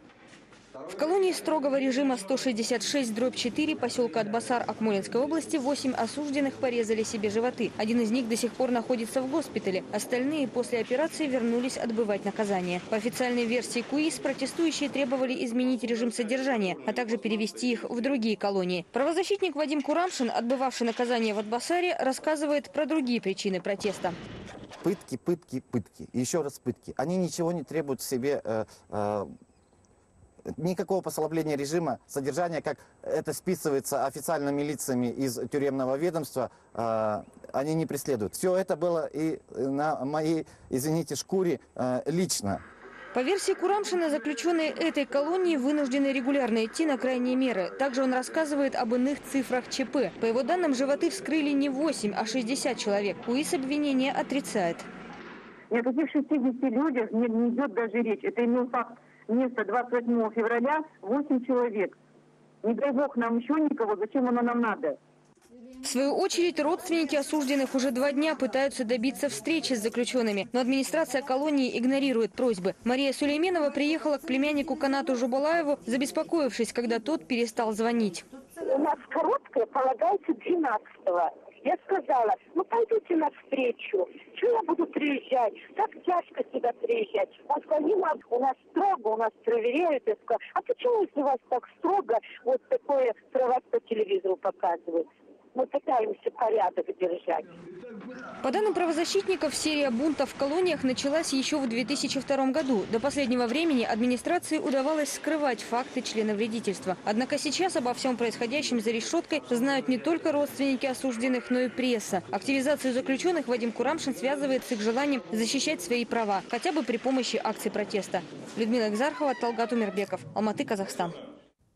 В колонии строгого режима 166-4 поселка Атбасар Акмолинской области 8 осужденных порезали себе животы. Один из них до сих пор находится в госпитале. Остальные после операции вернулись отбывать наказание. По официальной версии КУИС протестующие требовали изменить режим содержания, а также перевести их в другие колонии. Правозащитник Вадим Курамшин, отбывавший наказание в Атбасаре, рассказывает про другие причины протеста. Пытки, пытки, пытки. Еще раз пытки. Они ничего не требуют себе э, э, никакого послабления режима содержания, как это списывается официальными лицами из тюремного ведомства, э, они не преследуют. Все это было и на моей, извините, шкуре э, лично. По версии Курамшина, заключенные этой колонии вынуждены регулярно идти на крайние меры. Также он рассказывает об иных цифрах ЧП. По его данным, животы вскрыли не 8, а 60 человек. УИС обвинение отрицает. Ни о каких 60 людях не, не идет даже речь. Это имел факт место 28 февраля 8 человек. Не дай бог нам еще никого, зачем оно нам надо? В свою очередь, родственники осужденных уже два дня пытаются добиться встречи с заключенными, но администрация колонии игнорирует просьбы. Мария Сулейменова приехала к племяннику Канату Жубалаеву, забеспокоившись, когда тот перестал звонить. У нас короткая полагается 12 -го. Я сказала, ну пойдите навстречу. Чего я буду приезжать? Так тяжко сюда приезжать. Он сказал, у нас строго, у нас проверяют. Я сказала, а почему, если у вас так строго, вот такое про вас по телевизору показывают? Мы пытаемся порядок держать. По данным правозащитников, серия бунтов в колониях началась еще в 2002 году. До последнего времени администрации удавалось скрывать факты члена вредительства. Однако сейчас обо всем происходящем за решеткой знают не только родственники осужденных, но и пресса. Активизацию заключенных Вадим Курамшин связывает с их желанием защищать свои права, хотя бы при помощи акций протеста. Людмила Экзархова, Талгат Умербеков, Алматы, Казахстан.